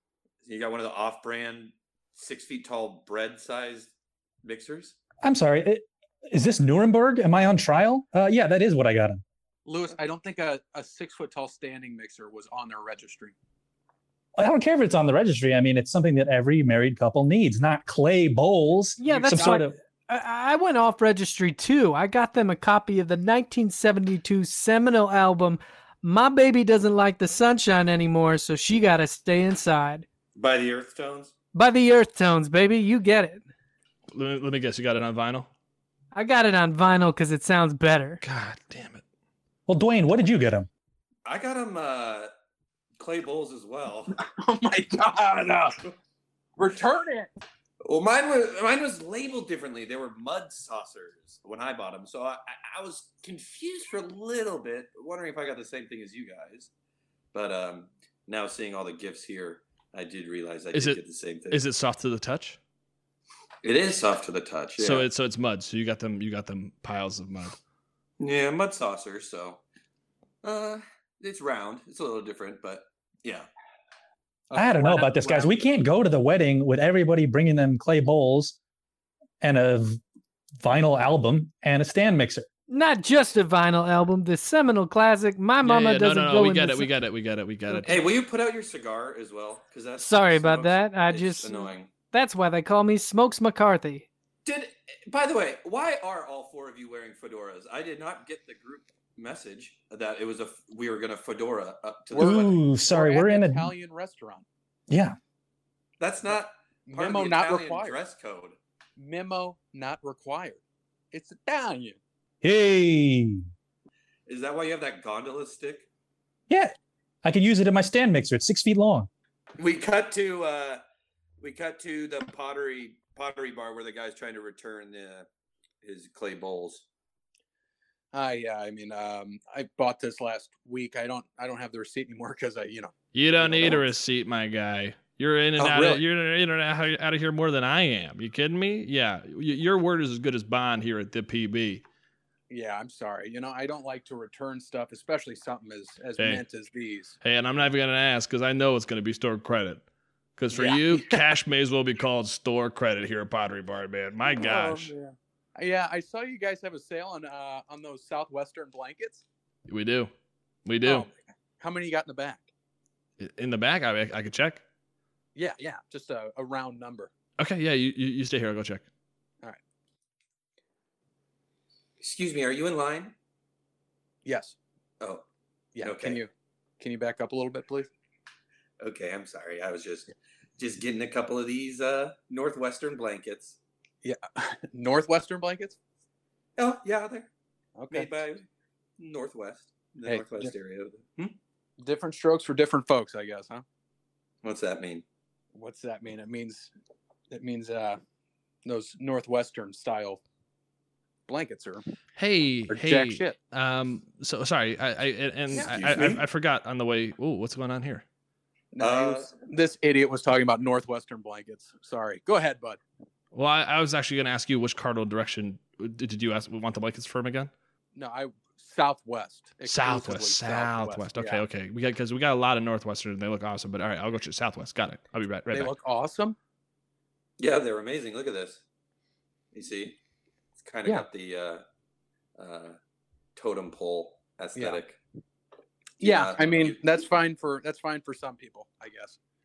You got one of the off brand six feet tall bread sized mixers? I'm sorry. i- Is this Nuremberg? Am I on trial? Uh, yeah, that is what I got him. Lewis, I don't think a, a six foot tall standing mixer was on their registry. I don't care if it's on the registry. I mean, it's something that every married couple needs, not clay bowls. Yeah, some that's sort why- of. I I went off registry too. I got them a copy of the 1972 seminal album, My Baby Doesn't Like the Sunshine Anymore, so she gotta stay inside. By the Earth Tones? By the Earth Tones, baby, you get it. Let me, let me guess. You got it on vinyl. I got it on vinyl because it sounds better. God damn it. Well, Dwayne, what did you get him? I got him uh, clay bowls as well. Oh my God. uh, return it. Well, mine was mine was labeled differently. They were mud saucers when I bought them, so I, I- I was confused for a little bit, wondering if I got the same thing as you guys. But um, now seeing all the gifts here, I did realize I Is did it- get the same thing. Is it soft to the touch? it is soft to the touch. Yeah. So it's so it's mud. So you got them. You got them piles of mud. yeah, mud saucer. So, uh, it's round. It's a little different, but yeah. I don't know about this, guys. We can't go to the wedding with everybody bringing them clay bowls and a v- vinyl album and a stand mixer. Not just a vinyl album, the seminal classic, My Yeah, Mama yeah, Doesn't No, no, no. Go We in got the Eh. it. We Sun- got it. We got it. We got it. Hey, will you put out your cigar as well? Because that's Sorry about smokes- that. I it's just. annoying. That's why they call me Smokes McCarthy. Did by the way, why are all four of you wearing fedoras? I did not get the group message that it was a f- we were gonna fedora up to the wedding. Ooh, sorry, we're, at in an a Italian restaurant. yeah. That's not part Memo of the not Italian required. dress code. Memo not required. It's Italian. Hey, Is that why you have that gondola stick? yeah, I could use it in my stand mixer. It's six feet long. We cut to uh we cut to the pottery pottery bar where the guy's trying to return the his clay bowls. Uh, yeah, I mean, um, I bought this last week. I don't, I don't have the receipt anymore because I, you know, You don't need a No. receipt, my guy. You're in and Oh, out. Of, really? you're in and out- out of here more than I am. You kidding me? Yeah. Y- Your word is as good as bond here at the PB. yeah, I'm sorry. You know, I don't like to return stuff, especially something as as Hey. mint as these. Hey, and I'm not even gonna ask because I know it's gonna be stored credit. Because for Yeah. you, cash may as well be called store credit here at Pottery Barn, man. My gosh, Oh, yeah. yeah, I saw you guys have a sale on uh, on those southwestern blankets. we do, we do. Oh, how many you got in the back? In the back, I I could check. Yeah, yeah, just a, a round number. Okay, yeah, you, you you stay here. I'll go check. Excuse me, are you in line? Yes. Oh, Yeah. Okay. Can you can you back up a little bit, please? okay. I'm sorry. I was just just getting a couple of these uh northwestern blankets. Yeah. Northwestern blankets. Oh, yeah, they're Okay. made by Northwest, the Hey, Northwest just- area. Different strokes for different folks, I guess, huh? What's that mean? What's that mean? It means it means uh those northwestern style blankets are, Hey, are hey, jack shit. um, so sorry, I, I and and I, I, Excuse me? I, I forgot on the way. Oh, what's going on here? No, he Uh, was- this idiot was talking about northwestern blankets. Sorry. Go ahead, bud. Well, I, I was actually going to ask you which cardinal direction uh, did, did you ask? Want the blankets from again? No, I southwest. exclusively Southwest, southwest. Okay, yeah. okay. We got because we got a lot of northwestern. and They look awesome, but all right, I'll go to southwest. Got it. I'll be right right They back. look awesome. Yeah, they're amazing. Look at this. You see, it's kind of Yeah. got the uh, uh, totem pole aesthetic. Yeah, Yeah. I mean that's fine for that's fine for some people, I guess.